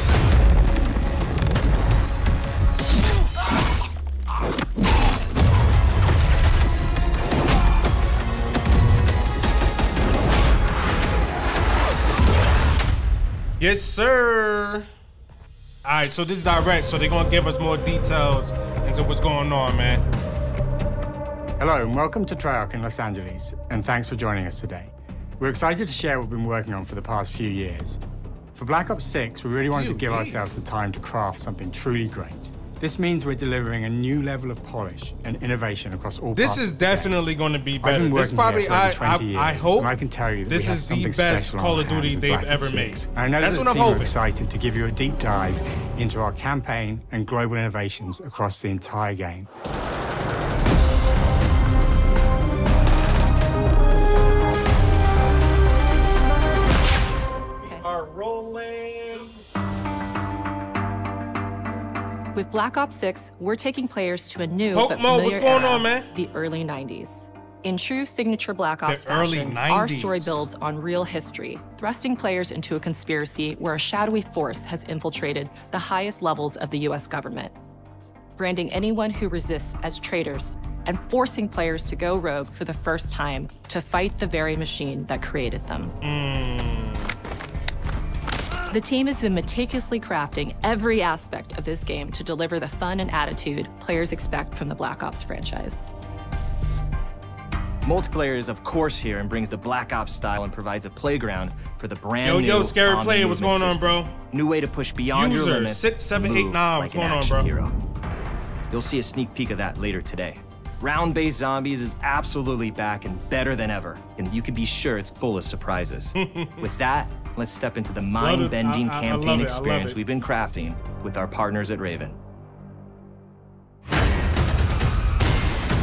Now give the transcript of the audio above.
Yes, sir. All right, so this is direct, so they're gonna give us more details into what's going on, man. Hello, and welcome to Treyarch in Los Angeles, and thanks for joining us today. We're excited to share what we've been working on for the past few years. For Black Ops 6, we really wanted to give yeah. ourselves the time to craft something truly great. This means we're delivering a new level of polish and innovation across all This is of the game. definitely going to be I've better. been This probably, here for over I, 20 I, years, I hope and I can tell you this is the best Call of Duty they've ever 6. made. And I know That's that what I'm hoping. excited to give you a deep dive into our campaign and global innovations across the entire game. Black Ops 6, we're taking players to a new Poke but familiar era, on? The early 90s. In true signature Black Ops fashion, our story builds on real history, thrusting players into a conspiracy where a shadowy force has infiltrated the highest levels of the US government, branding anyone who resists as traitors and forcing players to go rogue for the first time to fight the very machine that created them. The team has been meticulously crafting every aspect of this game to deliver the fun and attitude players expect from the Black Ops franchise. Multiplayer is of course here and brings the Black Ops style and provides a playground for the brand Yo, new yo, yo, Scary Omni Player, what's movement going on, bro? New way to push beyond User, your limits. six, seven, and eight, move nine, like what's going on, bro? Hero. You'll see a sneak peek of that later today. Round-based zombies is absolutely back and better than ever, and you can be sure it's full of surprises. With that, let's step into the mind-bending I- I- I campaign I experience we've been crafting with our partners at Raven.